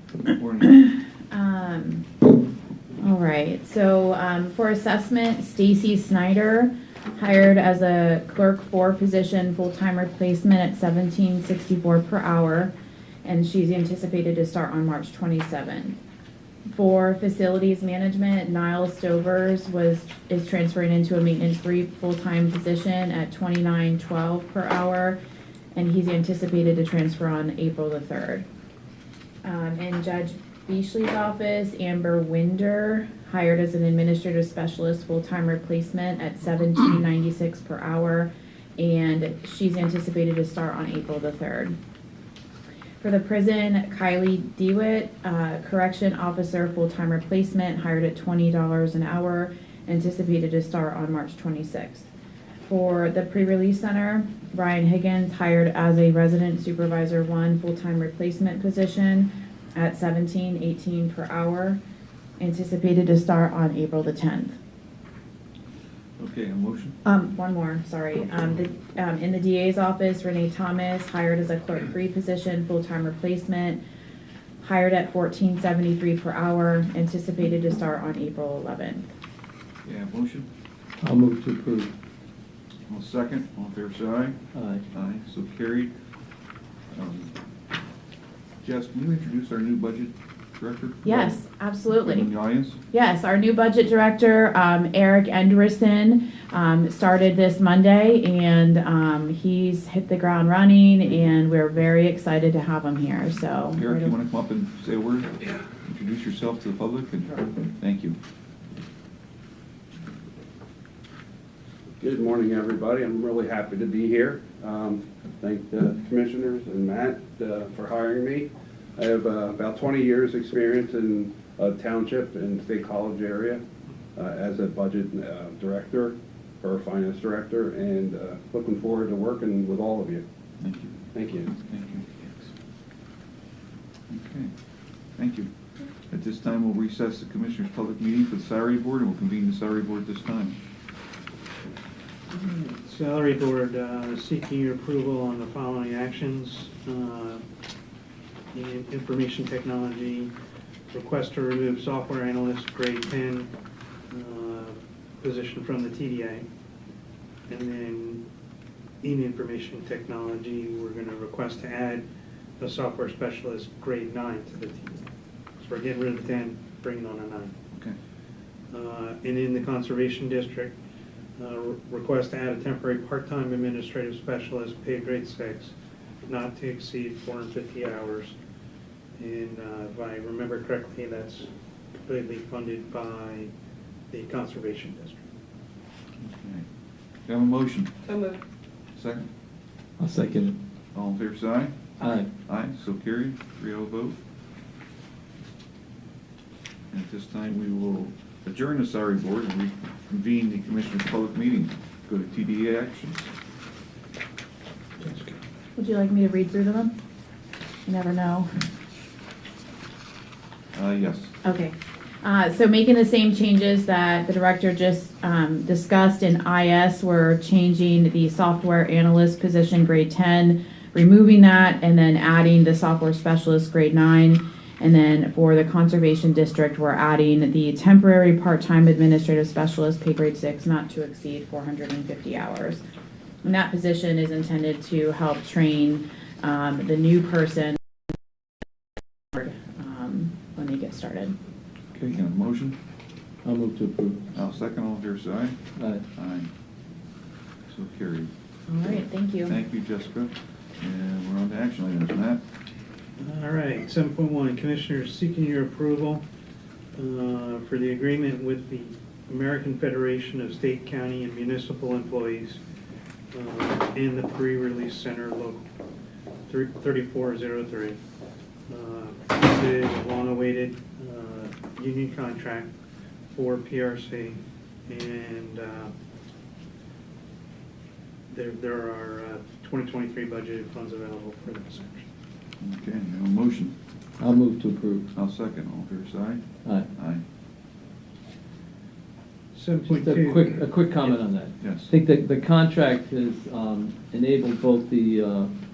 Morning. Um, all right, so, um, for assessment, Stacy Snyder hired as a clerk four position, full-time replacement at seventeen sixty-four per hour. And she's anticipated to start on March twenty-seventh. For facilities management, Niles Stovers was, is transferring into a maintenance three full-time position at twenty-nine twelve per hour. And he's anticipated to transfer on April the third. Um, in Judge Beachley's office, Amber Winder, hired as an administrative specialist, full-time replacement at seventeen ninety-six per hour. And she's anticipated to start on April the third. For the prison, Kylie Dewitt, uh, correction officer, full-time replacement, hired at twenty dollars an hour, anticipated to start on March twenty-sixth. For the pre-release center, Ryan Higgins hired as a resident supervisor one, full-time replacement position at seventeen eighteen per hour, anticipated to start on April the tenth. Okay, a motion? Um, one more, sorry. Um, the, um, in the DA's office, Renee Thomas, hired as a clerk three position, full-time replacement, hired at fourteen seventy-three per hour, anticipated to start on April eleventh. Yeah, a motion? I'll move to approve. I'll second. All in favor, say aye. Aye. Aye, so carried. Um, Jess, can you introduce our new budget director? Yes, absolutely. In the audience? Yes, our new budget director, um, Eric Enderson, um, started this Monday, and um, he's hit the ground running, and we're very excited to have him here, so. Eric, you want to come up and say a word? Yeah. Introduce yourself to the public and thank you. Good morning, everybody. I'm really happy to be here. Um, Thank the commissioners and Matt uh, for hiring me. I have uh, about 20 years' experience in uh, township and state college area uh, as a budget uh, director or finance director, and uh, looking forward to working with all of you. Thank you. Thank you. Thank you. Okay, thank you. At this time, we'll recess the Commissioners' Public Meeting for the Salary Board, and we'll convene the Salary Board at this time. Salary Board uh, seeking your approval on the following actions. Uh, the Information technology, request to remove software analyst grade 10 uh, position from the TDA. And then in information technology, we're going to request to add a software specialist grade 9 to the TDA. So we're getting rid of 10, bringing on a 9 Okay, uh, and in the Conservation District. uh, re- Request to add a temporary part-time administrative specialist, paid grade six, not to exceed 450 hours. And uh, if I remember correctly, that's completely funded by the Conservation District. okay. Do I have a motion? So moved. Second? I'll second All in favor, say aye. it. Aye. Aye, so carried, three oh vote. And at this time, we will adjourn the salary board and reconvene the commissioners' public meeting. Go to TDA actions. Would you like me to read through them? You never know. Uh, yes. Okay, Uh, so making the same changes that the director just um, discussed in IS, we're changing the software analyst position grade 10, removing that, and then adding the software specialist grade 9. And then for the conservation district, we're adding the temporary part-time administrative specialist pay grade 6, not to exceed 450 hours. And that position is intended to help train um, the new person um, when they get started. Okay, you have a motion? I'll move to approve. I'll second, all in favor, say aye. Aye. Aye. So carried. All right, thank you. Thank you, Jessica. And we're on to action items. Matt? All right, seven point one, Commissioners seeking your approval uh, for the agreement with the American Federation of State, County, and Municipal Employees uh, in the Pre-Release Center Local thirty-four zero three. This is a long-awaited uh, union contract for PRC, and uh, there, there are uh, twenty twenty-three budgeted funds available for this action. Okay, you have a motion? I'll move to approve. I'll second, all in favor, say Aye. aye. Aye. Seven point Just two. a quick, a quick comment on that. Yes. I think that the contract has um, enabled both the, uh,